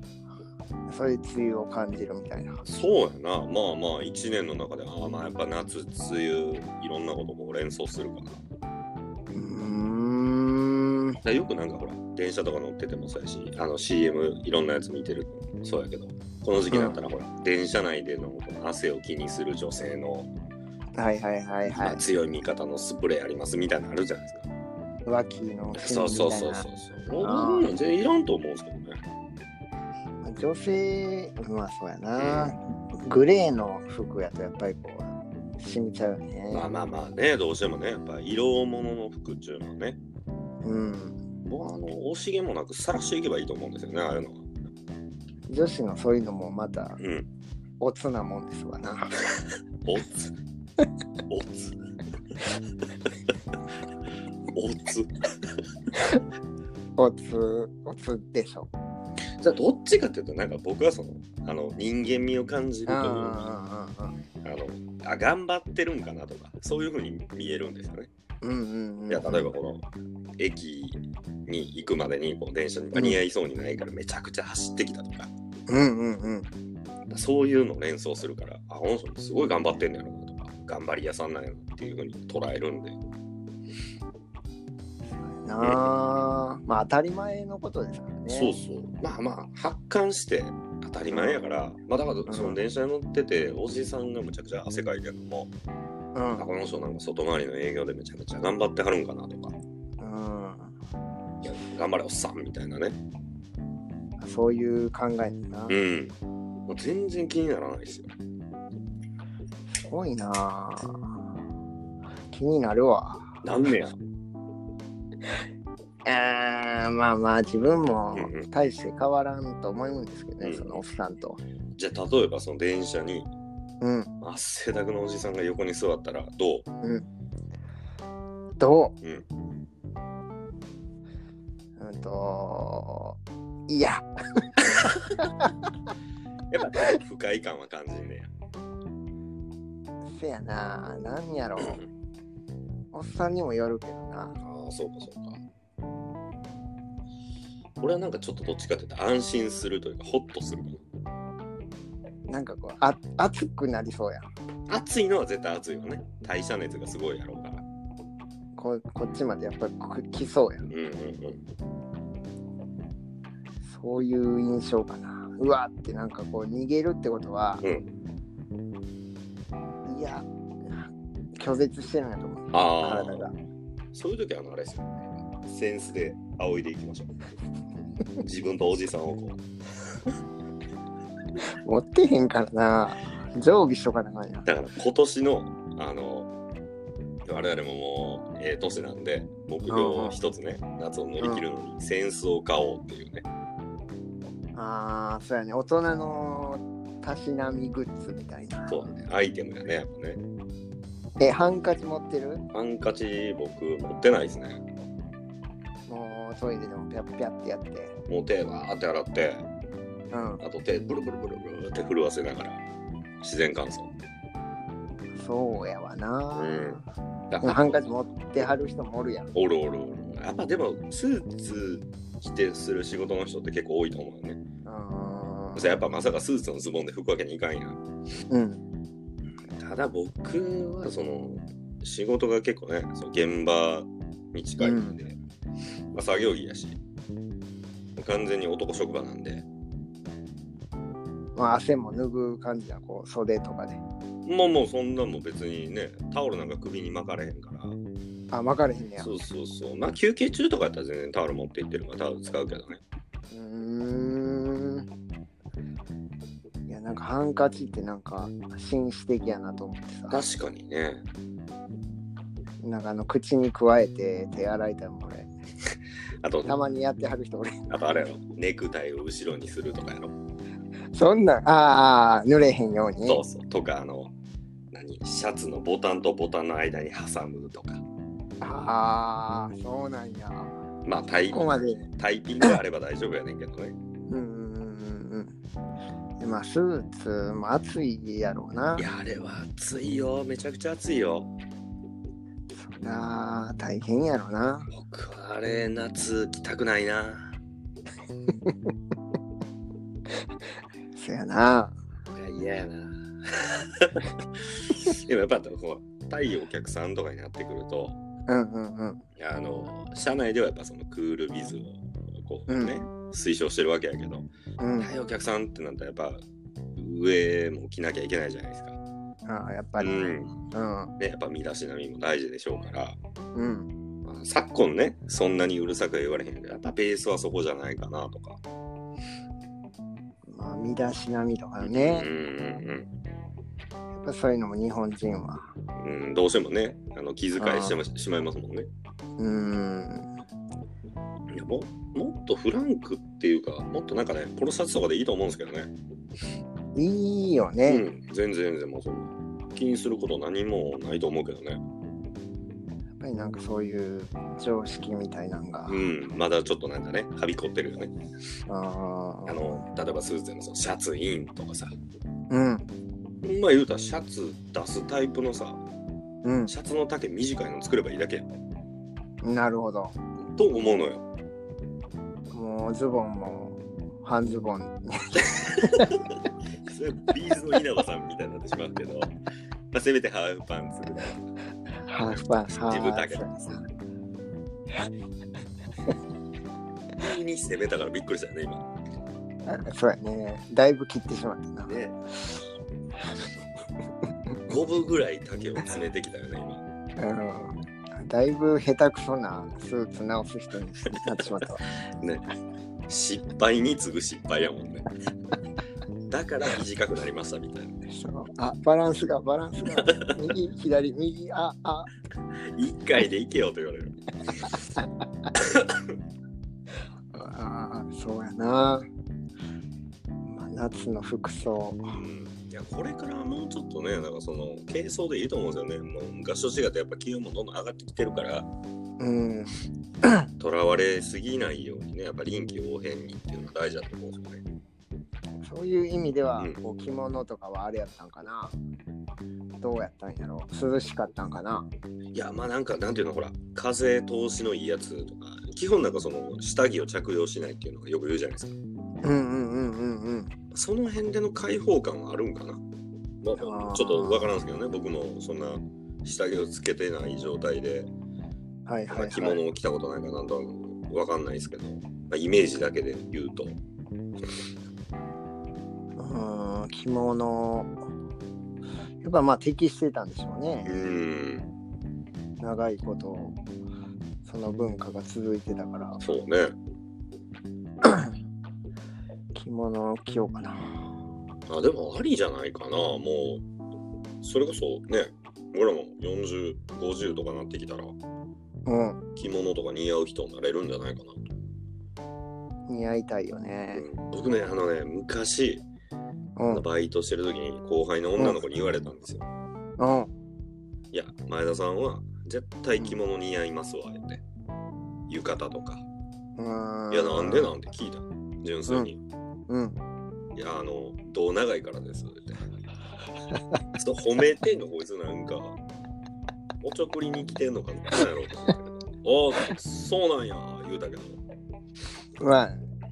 そういう梅雨を感じるみたいなそうやな、まあまあ1年の中で、ああまあやっぱ夏、梅雨、いろんなことこう連想するから。だかうーんらよくなんかほら、電車とか乗っててもそうやし、あの CM いろんなやつ見てるそうやけど、この時期だったらほら、電車内でのこの汗を気にする女性の、はいはいはいまはあい強い味方のスプレーありますみたいなのあるじゃないですか。浮気の そうそうそうそうそう。あんなん全然いらんと思うんですけどね。女性まあそうやなグレーの服やとやっぱりこう染みちゃうねまあまあまあね、どうしてもね、やっぱ色物の服っていうのはね、うん僕はあの惜しげもなくさらしていけばいいと思うんですよね、ああいうのは。女子のそういうのもまたうん。おつなもんですわな おつ。お つ。おつ。おつおつでしょじゃあどっちかっていうと、なんか僕はその、あの人間味を感じるうというんうんか、あの、あ、頑張ってるんかなとか、そういうふうに見えるんですよね。うんうんうんうんいや例えばこの駅に行くまでにこう電車に間に合いそうにないからめちゃくちゃ走ってきたとか、うんうんうんそういうのを連想するからあこの人すごい頑張ってんのやろなとか頑張り屋さんなんやなっていうふうに捉えるんでなあまあ当たり前のことですからねそうそうまあまあ発汗して当たり前やから、まあ、だからその電車に乗ってておじさんがむちゃくちゃ汗かいてるのも、うあこの人なんか外回りの営業でめちゃくちゃ頑張ってはるんかなとかん、いや頑張れおっさんみたいなねうん、そういう考えだな、うんもう全然気にならないですよすごいなあ気になるわなんねやえー、まあまあ自分もうんうん大して変わらんと思うんですけどね、うんそのおっさんと。じゃあ例えばその電車にうん、汗だくのおじさんが横に座ったらどうどう、うんうんといややっぱ不快感は感じんねせやななんやろや。おっさんにもよるけどなああ、そうかそうか。俺はなんかちょっとどっちかって言ったら安心するというか、ホッとするかなんかこうあ熱くなりそうやんな。暑いのは絶対暑いよね。代謝熱がすごいやろうから。ここっちまでやっぱりく来そうやんうんうんうん。そういう印象かなうわってなんかこう逃げるってことは、ういや拒絶してるんやと思うあ体があ、そういう時はあのあれですよ。センスで仰いでいきましょ う。自分とおじさんをこう。持ってへんからな常備しとかなあかんやんだから今年の、あの、我々ももう、ええ年なんで、目標を一つね、夏を乗り切るのに、センスを買おうっていうね。ああそうやね大人のたしなみグッズみたいなそうだね、アイテムやね、やっぱね。えハンカチ持ってるハンカチ、僕、持ってないですね。もうトイレでもピャッピャってやってもう手、わーって洗って、うんあと手、ブルブルブルブルって震わせながら、自然乾燥。そうやわな、うんだハンカチ持ってはる人もおるやんおるおるおる。やっぱでも、スーツ着てする仕事の人って結構多いと思うよね。うんそしたらやっぱまさかスーツのズボンで拭くわけにいかんやん。うんただ僕はその仕事が結構ねその現場に近いんで、まあ、作業着やし完全に男職場なんでまあ汗も拭う感じだこう袖とかでもうもうそんなんも別にねタオルなんか首に巻かれへんからあ、分かれへんねや。そううそうそう。まあ休憩中とかやったら全然タオル持って行ってるからタオル使うけどね。ーん。いや、なんかハンカチってなんか紳士的やなと思ってさ。確かにね。なんかあの口に加えて手洗いたいもん俺。あと、たまにやってはる人 俺。あとあれやろ。ネクタイを後ろにするとかやろ。そんなん、ああ、濡れへんように。そうそう。とか、あの、何シャツのボタンとボタンの間に挟むとか。ああ、そうなんや。まあタイここまで。タイピングがあれば大丈夫やねんけど ね。。うんうんうんうん。でまあ、スーツも暑いやろうないや、あれは暑いよ。めちゃくちゃ暑いよ。ああ、大変やろうな。僕はあれ、夏着たくないな。そやな。いや、嫌やな。 でもやっぱこう、対お客さんとかになってくると、うんうんうん。あの、社内ではやっぱそのクールビズをこうね、う推奨してるわけやけど、うん、対お客さんってなったらやっぱ上も着なきゃいけないじゃないですか。ああ、やっぱうり。うん。ん。うん。ね、やっぱ身だしなみも大事でしょうから、うん。まあ昨今ね、そんなにうるさくは言われへんけど、やっぱベースはそこじゃないかなとか。まあ、身だしなみとかうね。んやっぱそういうのも日本人は。うんうん、うんどうしてもね、あの気遣いしてましまいますもんね。うん。いやももっとフランクっていうか、もっとなんかね、ポロシャツとかでいいと思うんですけどね。いいようね。ん、全然全然もうそんな気にすること何もないと思うけどね。やっぱりなんかそういう常識みたいなんが。うん、まだちょっとなんかね、はびこってるよね。あああ。の、例えばスーツでもそうシャツインとかさ、うん。ほんま言うたらシャツ出すタイプのさ、うん。シャツの丈短いの作ればいいだけなるほど。と思うのよ。もうズボンも半ズボン。それビーズの稲葉さんみたいになってしまうけど、まあ、せめてハーフパンツぐらい。ハーフパンツ。 自分だけハだーフパンツ急に攻めたからびっくりしたよね、今。あ そうやね。だいぶ切ってしまったな。ね。5分ぐらい丈を詰めてきたよね、今。うん。だいぶ下手くそなスーツ直す人になってしまったわ。失敗に次ぐ失敗やもんね。だから短くなりましたみたいな。そうあバランスがバランスが右左右ああ一回でいけよと言われる。あーそうやな、まあ、夏の服装うんいやこれからもうちょっとね、なんかその軽装でいいと思うんですよね。もう昔と違ってやっぱ気温もどんどん上がってきてるから、うんとらわれすぎないようにね、やっぱ臨機応変にっていうのが大事だと思うんですよね。そういう意味では、うんこう着物とかはあれやったんかなどうやったんやろ涼しかったんかないや、まあなんかなんていうの、ほら、風通しのいいやつとか、基本なんかその下着を着用しないっていうのがよく言うじゃないですか。うんうんうんうんうんその辺での開放感はあるんかな。まあ、あーちょっとわからんですけどね、僕もそんな下着をつけてない状態で、はいはい、まはあ、い、着物を着たことないからなんとなくわかんないですけど、まあ、イメージだけで言うと。うん着物やっぱまあ適してたんでしょうねうーん、長いことその文化が続いてたからそうね。着物を着ようかなあでもありじゃないかな。もう、それこそね、俺らも40、50とかなってきたら、うん着物とか似合う人になれるんじゃないかなと。似合いたいよね。うん僕ね、あのね、昔、うん。うん。バイトしてる時に後輩の女の子に言われたんですよ。いや、前田さんは絶対着物似合いますわ、って。浴衣とか。うん。いや、なんでなんて聞いた。純粋に。うん。いや、あの、胴長いからです。って。ちょっと褒めてんの、こいつなんか。おちょくりに来てんのかななんやろうと思ったけど。ああ、そうなんや、言うたけど。まあ、